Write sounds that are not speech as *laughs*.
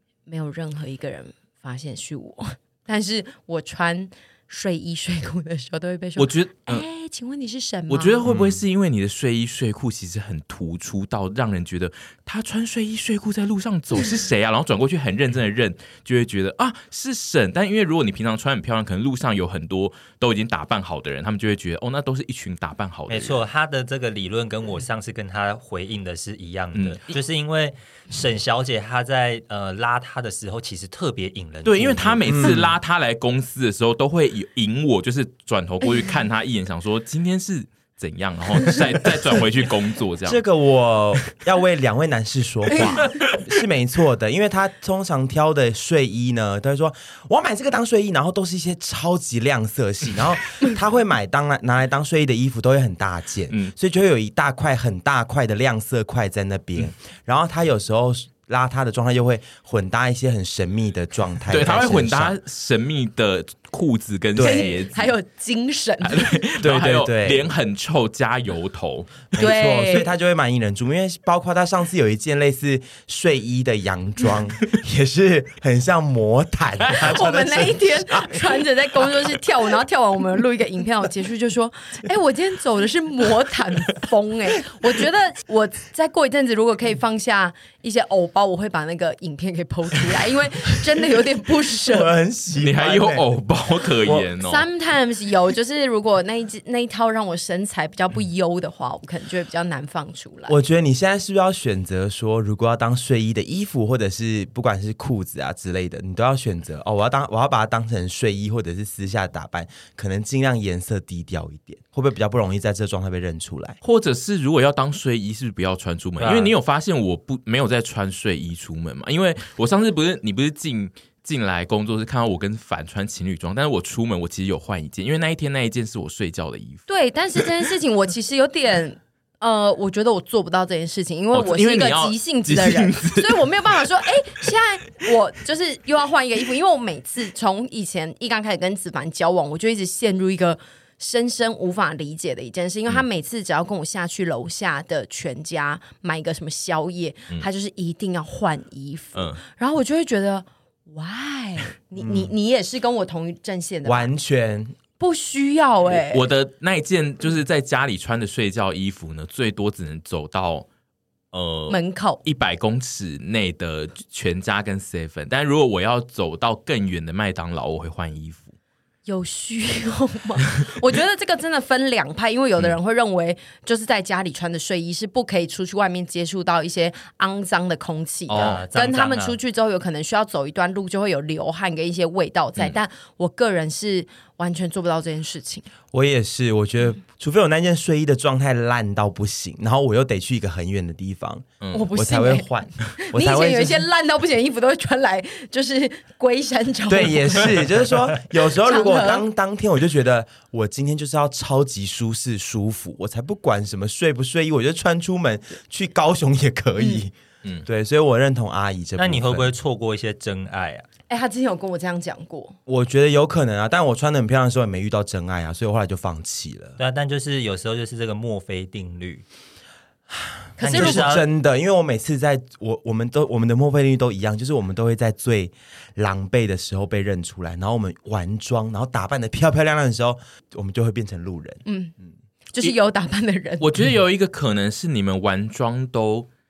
没有任何一个人发现是我， *laughs* 但是我穿睡衣睡裤的时候都会被说我，觉得，哎、嗯、请问你是什么？我觉得会不会是因为你的睡衣睡裤其实很突出，到让人觉得他穿睡衣睡裤在路上走 *laughs* 是谁啊？然后转过去很认真的认，就会觉得啊是沈。但因为如果你平常穿很漂亮，可能路上有很多都已经打扮好的人，他们就会觉得哦，那都是一群打扮好的没人。错，他的这个理论跟嗯我上次跟他回应的是一样的，就是因为沈小姐她在呃拉他的时候，其实特别引人对，注因为目他每次拉他来公司的时候，都会有引我，就是转头过去看他一眼，想说今天是怎样，然后再 *laughs* 再转回去工作这样。这个我要为两位男士说 *laughs* 话，是没错的，因为他通常挑的睡衣呢，他会说我要买这个当睡衣，然后都是一些超级亮色 *laughs* 系，然后他会买当来拿来当睡衣的衣服都会很大件，嗯所以就会有一大块很大块的亮色块在那嗯边，然后他有时候。邋遢的状态又会混搭一些很神秘的状态在对，身上，他会混搭神秘的裤子跟对鞋子，还有精 *laughs* 神， *laughs* 然后还有对对对脸很臭加油头， *laughs* 没错，对所以他就会蛮引人注目，因为包括他上次有一件类似睡衣的洋 *laughs* 装，也是很像魔毯。他 *laughs* 我穿在们身那一天 *laughs* 穿着在工作室跳舞，然后跳完我们录一个影片，我结束就 *laughs* 说：“哎、我今天欸 *laughs* 走的是魔毯风、哎，我觉得我再过一阵子如果可以放下一些偶包，我会把那个影片给剖出 *laughs* 来，因为真的有点不 *laughs* 舍。我很喜欢、欸你还有？哦偶包可言哦。 Sometimes 有，就是如果那一只那一套让我身材比较不优的话，我可能就会比较难放出来。我觉得你现在是不是要选择说，如果要当睡衣的衣服，或者是不管是裤子啊之类的，你都要选择哦。我要当，我要把它当成睡衣，或者是私下打扮，可能尽量颜色低调一点，会不会比较不容易在这状态被认出来？或者是如果要当睡衣，是不是不要穿出门？对啊因为你有发现我不没有在穿睡衣出门嘛？因为我上次不是你不是进进来工作室看到我跟凡穿情侣装，但是我出门我其实有换一件，因为那一天那一件是我睡觉的衣服。对，但是这件事情我其实有点。呃，我觉得我做不到这件事情，因为哦我因是为一个你要急性子的人，急性所以我没有办法说，哎、现在我就是又要换一个衣服，因为我每次从以前一刚开始跟子凡交往，我就一直陷入一个深深无法理解的一件事，因为嗯他每次只要跟我下去楼下的全家买一个什么宵夜，他就是一定要换衣服，嗯，然后我就会觉得，why？你你你也是跟我同一阵线的吧，完全不需要哎、我的那一件就是在家里穿的睡觉衣服呢，最多只能走到呃门口。一百公尺内的全家跟 seven，但如果我要走到更远的麦当劳，我会换衣服。有需要吗？ *laughs* 我觉得这个真的分两派，因为有的人会认为，就是在家里穿的睡衣是不可以出去外面接触到一些肮脏的空气的，哦脏脏啊跟他们出去之后有可能需要走一段路，就会有流汗跟一些味道嗯在。但我个人是完全做不到这件事情。我也是，我觉嗯得除非我那件睡衣的状态烂到不行，然后我又得去一个很远的地方，嗯我不嗯我信、才会欸，换。我你以才前会有一些就是烂到不行的衣服都会穿来，就是龟山岛。对，也是，就是说，有时候如果场合当当天我就觉得我今天就是要超级舒适舒服，我才不管什么睡不睡衣，我就穿出门去高雄也可以。嗯，对，所以我认同阿姨这。那你会不会？错过一些真爱啊？哎、他之前有跟我这样讲过，我觉得有可能啊，但我穿的很漂亮的时候也没遇到真爱啊，所以我后来就放弃了。对啊，但就是有时候就是这个墨菲定律，可那是你这如就是果。要真的，因为我每次在我我们都我们的墨菲定律都一样，就是我们都会在最狼狈的时候被认出来，然后我们完妆，然后打扮的漂漂亮亮的时候，我们就会变成路人。嗯就是有打扮的人，我觉得有一个可能是你们玩妆都